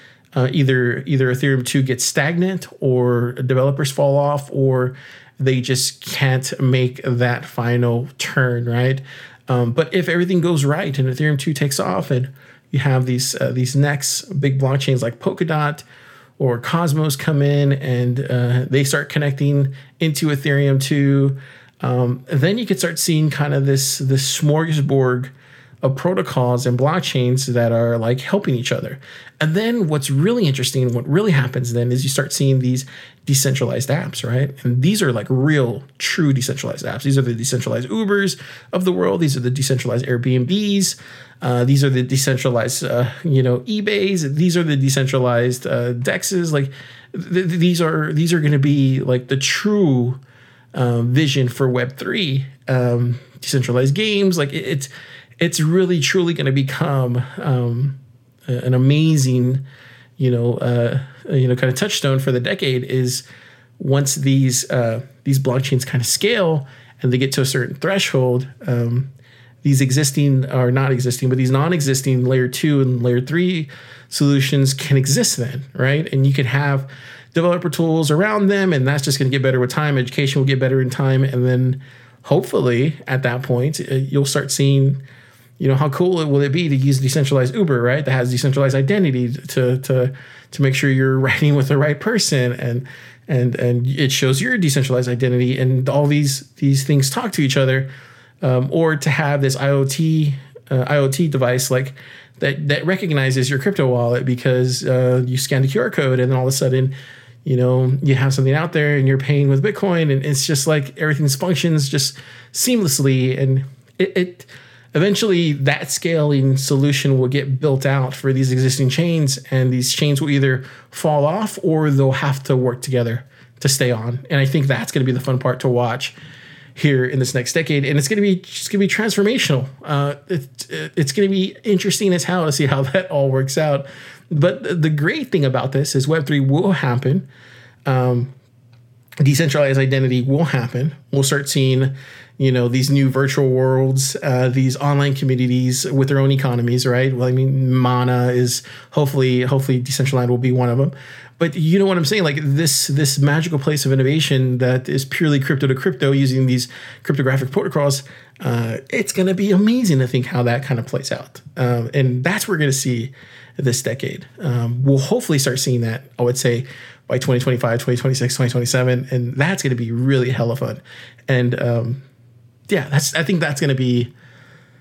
uh, either either Ethereum two gets stagnant, or developers fall off, or they just can't make that final turn, right? Um, but if everything goes right and Ethereum two takes off, and you have these uh, these next big blockchains like Polkadot or Cosmos come in and uh, they start connecting into Ethereum too. Um, then you could start seeing kind of this this smorgasbord of protocols and blockchains that are like helping each other. And then what's really interesting, what really happens then is you start seeing these decentralized apps, right? And these are like real, true decentralized apps. These are the decentralized Ubers of the world. These are the decentralized Airbnbs. Uh, these are the decentralized, uh, you know, eBay's. These are the decentralized uh, Dexes. Like th- these are these are going to be like the true um, vision for Web three, um, decentralized games. Like it, it's it's really truly going to become um, an amazing, you know, uh, you know, kind of touchstone for the decade. Is once these uh, these blockchains kind of scale and they get to a certain threshold, um, these existing are not existing, but these non-existing layer two and layer three solutions can exist then, right? And you can have developer tools around them, and that's just going to get better with time. Education will get better in time, and then hopefully at that point uh, you'll start seeing you know how cool it will it be to use decentralized uber right? That has decentralized identity to to to make sure you're writing with the right person and and and it shows your decentralized identity and all these these things talk to each other um, or to have this iot uh, iot device like that that recognizes your crypto wallet because uh, you scan the qr code and then all of a sudden you know you have something out there and you're paying with bitcoin and it's just like everything functions just seamlessly and it, it eventually that scaling solution will get built out for these existing chains and these chains will either fall off or they'll have to work together to stay on. And i think that's going to be the fun part to watch here in this next decade and it's going to be just going to be transformational. Uh, it, it's going to be interesting as hell to see how that all works out. But the great thing about this is web3 will happen. Um, decentralized identity will happen. We'll start seeing you know these new virtual worlds uh, these online communities with their own economies right? Well i mean mana is hopefully hopefully decentraland will be one of them. But you know what i'm saying? Like this this magical place of innovation that is purely crypto to crypto using these cryptographic protocols uh, it's going to be amazing to think how that kind of plays out. Um, and that's what we're going to see this decade. Um, we'll hopefully start seeing that i would say by 2025 2026 2027 and that's going to be really hella fun. And um, yeah, that's I think that's going to be